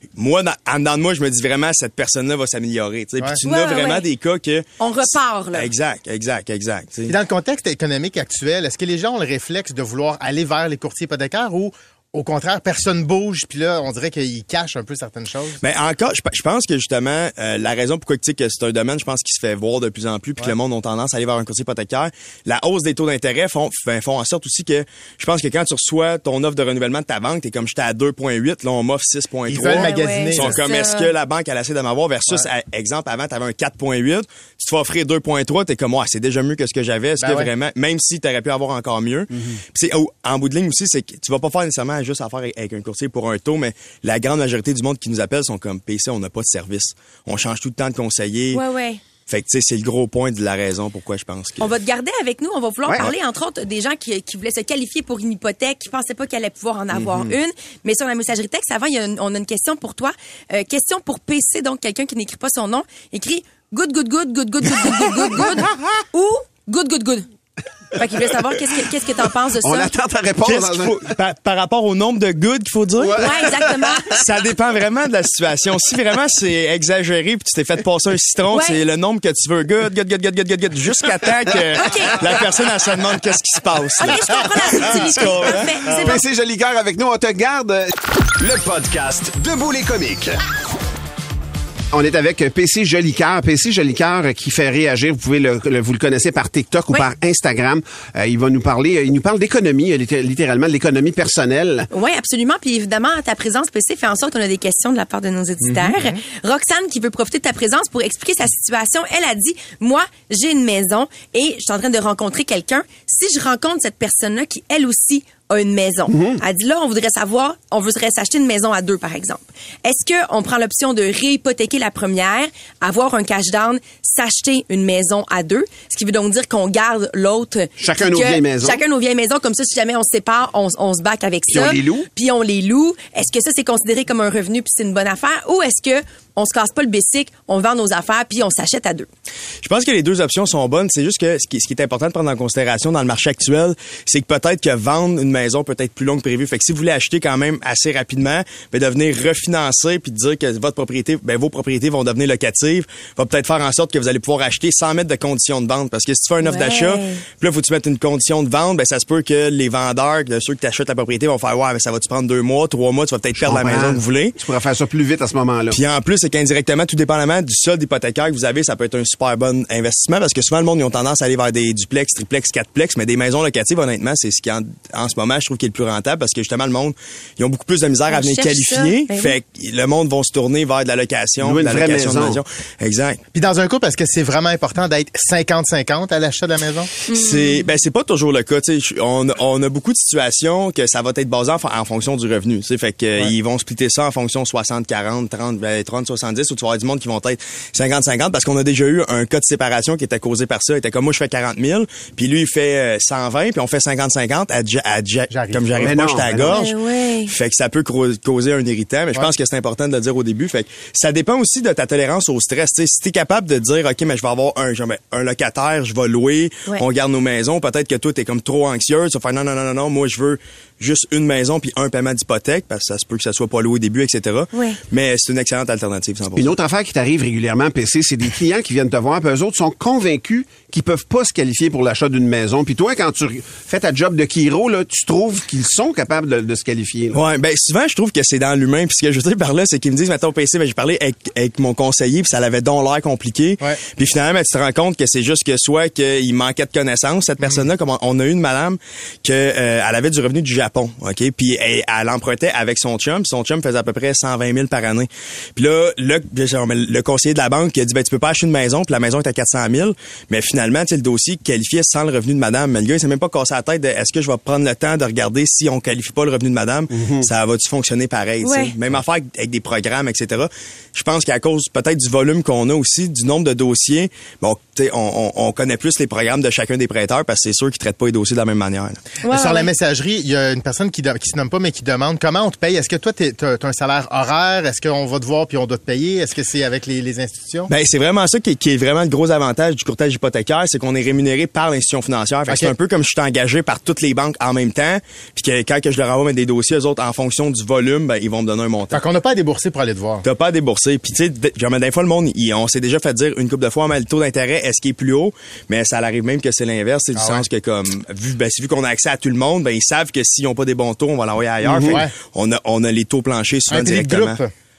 moi, dans, en dedans de moi, je me dis vraiment, cette personne-là va s'améliorer. tu sais. Puis tu Ouais, as vraiment ouais. des cas que... On repart, là. Exact, exact, exact. tu sais. Puis dans le contexte économique actuel, est-ce que les gens ont le réflexe de vouloir aller vers les courtiers hypothécaires ou au contraire, personne bouge, puis là, on dirait qu'ils cachent un peu certaines choses? Mais encore, je, je pense que justement, euh, la raison pourquoi tu sais, que c'est un domaine, je pense, qui se fait voir de plus en plus, puis que le monde a tendance à aller vers un courtier hypothécaire. La hausse des taux d'intérêt font, ben, font en sorte aussi que je pense que quand tu reçois ton offre de renouvellement de ta banque, t'es comme j'étais à 2,8, là on m'offre 6,3. Ils veulent magasiner. Ils sont comme est-ce que la banque elle essaie de m'avoir versus à- exemple avant tu avais un 4.8, tu te fais offrir 2.3, t'es comme ouais, c'est déjà mieux que ce que j'avais, est-ce Ben que ouais. vraiment même si tu aurais pu avoir encore mieux. Puis c'est au- en bout de ligne aussi c'est que tu vas pas faire nécessairement juste affaire avec, avec un courtier pour un taux mais la grande majorité du monde qui nous appelle sont comme PC, on n'a pas de service. On change tout le temps de conseiller. Ouais, ouais. Fait que, tu sais, c'est le gros point de la raison pourquoi je pense que... On va te garder avec nous. On va vouloir Ouais. parler, entre autres, des gens qui, qui voulaient se qualifier pour une hypothèque, qui pensaient pas qu'ils allaient pouvoir en avoir Mhm. une. Mais sur la messagerie texte, avant, il y a une- on a une question pour toi. Euh, question pour PC, donc quelqu'un qui n'écrit pas son nom, écrit good, good, good, good, good, good, good, good, good, good, ou good, good, good. Fait qu'il voulait savoir qu'est-ce que, qu'est-ce que t'en penses de ça. On attend ta réponse. Qu'est-ce qu'il faut- par, par rapport au nombre de good qu'il faut dire? Ouais, exactement. Ça dépend vraiment de la situation. Si vraiment c'est exagéré puis tu t'es fait passer un citron, Ouais. c'est le nombre que tu veux. Good, good, good, good, good, good, good, jusqu'à temps que OK. la personne, elle se demande qu'est-ce qui se passe. là. OK, je comprends la subtilité. Tu comprends? Parfait, c'est bon. PC Joli Cœur avec nous, on te garde. Le podcast Debout les comiques. On est avec PC Jolicoeur. PC Jolicoeur qui fait réagir. Vous pouvez le, le- vous le connaissez par TikTok ou par Instagram. Euh, il va nous parler, euh, il nous parle d'économie, euh, litté- littéralement de l'économie personnelle. Oui, absolument. Puis évidemment, ta présence PC fait en sorte qu'on a des questions de la part de nos éditeurs. Roxane, qui veut profiter de ta présence pour expliquer sa situation, elle a dit, moi, j'ai une maison et je suis en train de rencontrer quelqu'un. Si je rencontre cette personne-là qui, elle aussi, a une maison. Elle dit là, on voudrait savoir, on voudrait s'acheter une maison à deux, par exemple. Est-ce que on prend l'option de réhypothéquer la première, avoir un cash down, s'acheter une maison à deux, ce qui veut donc dire qu'on garde l'autre. Chacun puis nos vieilles maisons. Chacun nos vieilles maisons, comme ça, si jamais on se sépare, on, on se back avec Puis ça. on les loue. Puis on les loue. Est-ce que ça, c'est considéré comme un revenu puis c'est une bonne affaire? Ou est-ce que on se casse pas le basic, on vend nos affaires puis on s'achète à deux? Je pense que les deux options sont bonnes. C'est juste que ce qui, ce qui est important de prendre en considération dans le marché actuel, c'est que peut-être que vendre une maison peut être plus long que prévu. Fait que si vous voulez acheter quand même assez rapidement, ben de venir refinancer puis de dire que votre propriété, ben vos propriétés vont devenir locatives, va peut-être faire en sorte que vous allez pouvoir acheter sans mettre de conditions de vente. Parce que si tu fais une offre Ouais. d'achat, puis là faut que tu mettes une condition de vente, ben ça se peut que les vendeurs, de ceux qui t'achètent la propriété, vont faire ouais, ben ça va te prendre deux mois, trois mois, tu vas peut-être perdre la maison que vous voulez. Tu pourrais faire ça plus vite à ce moment-là. Puis en plus, c'est qu'indirectement, tout dépendamment du solde hypothécaire que vous avez, ça peut être un super bon investissement parce que souvent, le monde, ils ont tendance à aller vers des duplex, triplex, quatreplex, mais des maisons locatives, honnêtement, c'est ce qui, en, en ce moment, je trouve qui est le plus rentable parce que justement, le monde, ils ont beaucoup plus de misère On à venir qualifier. ça. Ben fait que le monde va se tourner vers de la location, de la vraie location de maison. maison. Exact. Puis dans un couple, est-ce que c'est vraiment important d'être 50-50 à l'achat de la maison? C'est ben c'est pas toujours le cas, tu sais, je- on, on a beaucoup de situations que ça va être basé en, fonction du revenu, fait que ils vont splitter ça en fonction 60 40 30 ben, 30 70 ou tu vas avoir du monde qui vont être 50 50 parce qu'on a déjà eu un cas de séparation qui était causé par ça, il était comme moi je fais 40 000, puis lui il fait euh, 120 puis on fait 50 50 à, à comme j'arrive Mais pas, non, j'étais à mais la non. gorge. Ben ouais. Fait que ça peut causer un irritant, mais je pense que c'est important de le dire au début. Fait que ça dépend aussi de ta tolérance au stress. Tu sais, si t'es capable de dire, OK, mais je vais avoir un, genre, un locataire, je vais louer, Ouais. on garde nos maisons, peut-être que toi, t'es comme trop anxieux, tu vas faire non, non, non, non, non, moi, je veux juste une maison puis un paiement d'hypothèque parce que ça se peut que ça soit pas loué au début, etc. Ouais. Mais c'est une excellente alternative, 100%. Une autre affaire qui t'arrive régulièrement, PC, c'est des clients qui viennent te voir, puis eux autres sont convaincus qu'ils peuvent pas se qualifier pour l'achat d'une maison. Puis toi, quand tu fais ta job de Kiro, là, tu trouves qu'ils sont capables de, de se qualifier. là. Ouais, ben souvent je trouve que c'est dans l'humain. Puis ce que je veux dire par là, c'est qu'ils me disent mettons PC, ben j'ai parlé avec, avec mon conseiller, puis ça l'avait donc l'air compliqué. Ouais. Puis finalement, ben, tu te rends compte que c'est juste que soit qu'il manquait de connaissances cette personne-là, comme on, on a eu une madame que euh, elle avait du revenu du Japon, ok, puis elle, elle empruntait avec son chum, puis son chum faisait à peu près 120 000 par année. Puis là, le, le conseiller de la banque qui a dit ben tu peux pas acheter une maison, puis la maison est à 400 000, mais finalement, sais, le dossier qualifiait sans le revenu de madame. Mais le gars, il s'est même pas cassé la tête de est-ce que je vais prendre le temps de regarder si on qualifie pas le revenu de madame, ça va-tu fonctionner pareil. Ouais. Même affaire avec- avec des programmes, etc. Je pense qu'à cause peut-être du volume qu'on a aussi, du nombre de dossiers, bon, on, on, on connaît plus les programmes de chacun des prêteurs parce que c'est sûr qu'ils traitent pas les dossiers de la même manière. Ouais, sur ouais. la messagerie, il y a une personne qui, qui se nomme pas, mais qui demande comment on te paye? Est-ce que toi, tu as, un salaire horaire? Est-ce qu'on va te voir puis on doit te payer? Est-ce que c'est avec les, les institutions? Ben, c'est vraiment ça qui est, qui est vraiment le gros avantage du courtage hypothécaire, c'est qu'on est rémunéré par l'institution financière. C'est un peu comme je suis engagé par toutes les banques en même temps, puis que quand que je leur envoie des dossiers, eux autres, en fonction du volume, ben, ils vont me donner un montant. fait qu'on n'a pas à débourser pour aller te voir. T'as pas à débourser. Puis tu sais, des fois le monde, il- on s'est déjà fait dire une couple de fois, mais le taux d'intérêt est-ce qu'il est plus haut? Mais ça arrive même que c'est l'inverse, c'est du Ah sens que comme vu, ben, vu qu'on a accès à tout le monde, ben ils savent que s'ils ont pas des bons taux, on va l'envoyer ailleurs. Ouais. on a on a les taux planchers souvent directement. groupe.